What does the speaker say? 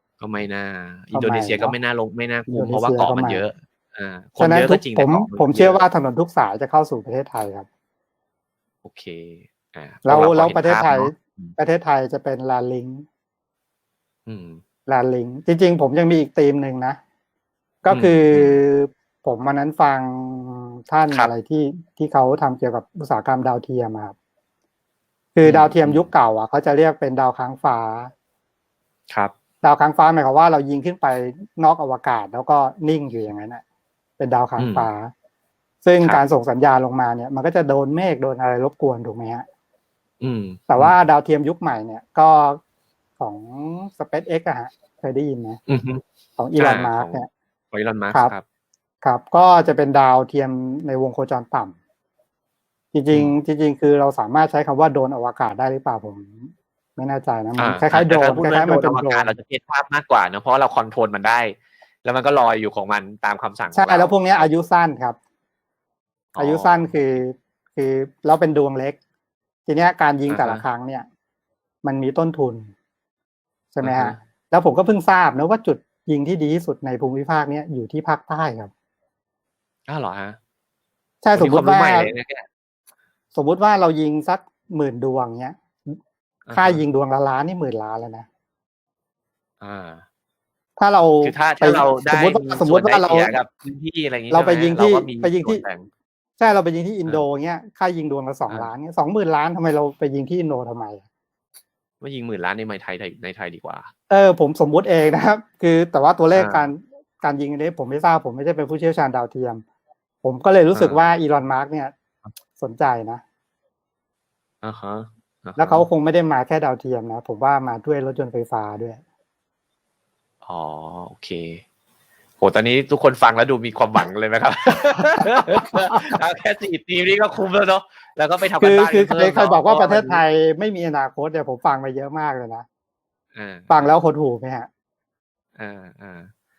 ก็ไม่น่าก็ไม่อินโดนีเซียก็เนอะไม่น่าลงไม่น่าคุมอินโดนีเซียเพราะว่าเกาะมันก็ไม่เยอะ อ่าคนฉะนั้นเยอะทุก็กจริงผแต่มเกาะนผมเชื่อยะว่าถนนทุกสายจะเข้าสู่ประเทศไทยครับ โอเค อ่าแล้วพาแล้วพอห็นประเทศไทยภาพเนอะประเทศไทยจะเป็นลาลิงอืมลาลิงจริง ๆ ผมยังมีอีกธีมหนึ่งนะ ก็คืออผมวันนั้นฟัง ท่านครับอะไรที่ที่เขาทำเกี่ยวกับอุตสาหกรรมดาวเทียมอะครับคืออมดาวเทียมยุคเก่า อะเขาจะเรียกเป็นดาวค้างฟ้า ครับ ดาวค้างฟ้าหมายความว่าเรายิงขึ้นไปนอกอวกาศ แล้วก็นิ่งอยู่อย่างนั้นน่ะ เป็นดาวค้างฟ้า ซึ่งครับการส่งสัญญาณลงมาเนี่ย มันก็จะโดนเมฆโดนอะไรรบกวนถูกไหมฮะอืมแต่ว่าดาวเทียมยุคใหม่เนี่ยก็ของ SpaceX อะฮะเคยได้ยินไหมอือฮึของอีลอนอ่ามาร์ของเนี่ยของอีลอนมาร์ครับครับ ครับ ก็จะเป็นดาวเทียมในวงโคจรต่ำจริง ๆ จริง ๆ คือเราสามารถใช้คำว่าโดรนอวกาศได้หรือเปล่าผม ไม่แน่ใจนะมันอ่าคล้ายๆโดรแต่นถ้พูดคล้ายๆเรื่มัอนงเป็นโดรโดรอวกาศนเราจะเก็ตภาพมากกว่าเนอะเพราะเราคอนโทรลมันได้ แล้วมันก็ลอยอยู่ของมันตามคำสั่งของใช่เราแล้วพวกเนี้ยอายุสั้นครับ อายุสั้นคือ คือเราเป็นดวงเล็ก ทีเนี้ยการยิงอ่าฮะแต่ละครั้งเนี่ย มันมีต้นทุนใช่ไหมอ่าฮะฮะแล้วผมก็เพิ่งทราบนะว่าจุดยิงที่ดีที่สุดในภูมิภาคเนี้ยอยู่ที่ภาคใต้ครับ อ้าวเหรอฮะใช่สมมอันตินี้ควว่ารู้ใหม่เลยนะเนี่ยสมมุติว่าเรายิงสักหมื่นดวงเนี้ยอ่าฮะค่ายิงดวงละล้านนี่หมื่นล้านแล้วนะอ่า ถ้าเราคือถ้าถ้าเราได้สมมติว่าสมมติว่าเราส่นได้สียกับพื้นที่อะไรอย่างงี้เราไปใช่หมยิงที่เราก็มีไปยิงที่ส่วนแบ่งใช่เราไปยิงที่อินโดเงี้ยค่ายิงดวงละสองอ่าล้านเงี้ยสองหมื่นล้านทำไมเราไปยิงที่อินโดทำไมว่ายิงหมื่นล้านในไทยในไทยดีกว่า เออ ผมสมมุติเองนะครับ คือแต่ว่าตัวเลขอ่าการการยิงอันนี้ผมไม่ทราบผมไม่ใช่เป็นผู้เชี่ยวชาญดาวเทียม ผมก็เลยรู้สึกอ่าว่าอีลอนมาร์กเนี่ย สนใจนะอ่าฮะอ่ฮะแล้วเขาคงไม่ได้มาแค่ดาวเทียมนะ ผมว่ามาด้วยรถยนต์ไฟฟ้าด้วย อ๋อ โอเคโหตอนนี้ทุกคนฟังแล้วดูมีความหวังเลยไหมครับเอาแค่สี่ทีมนี้ก็คุ้มแล้วเนาะแล้วก็ไปทำคืกันอบ้านคือกันใครเพิ่มใครนาบอกว่าพประเทศไทยไม่มีอนาคตเนี่ยผมฟังมาเยอะมากเลยนะอ่าฟังแล้วหดหูไหมฮะอ่าอ่า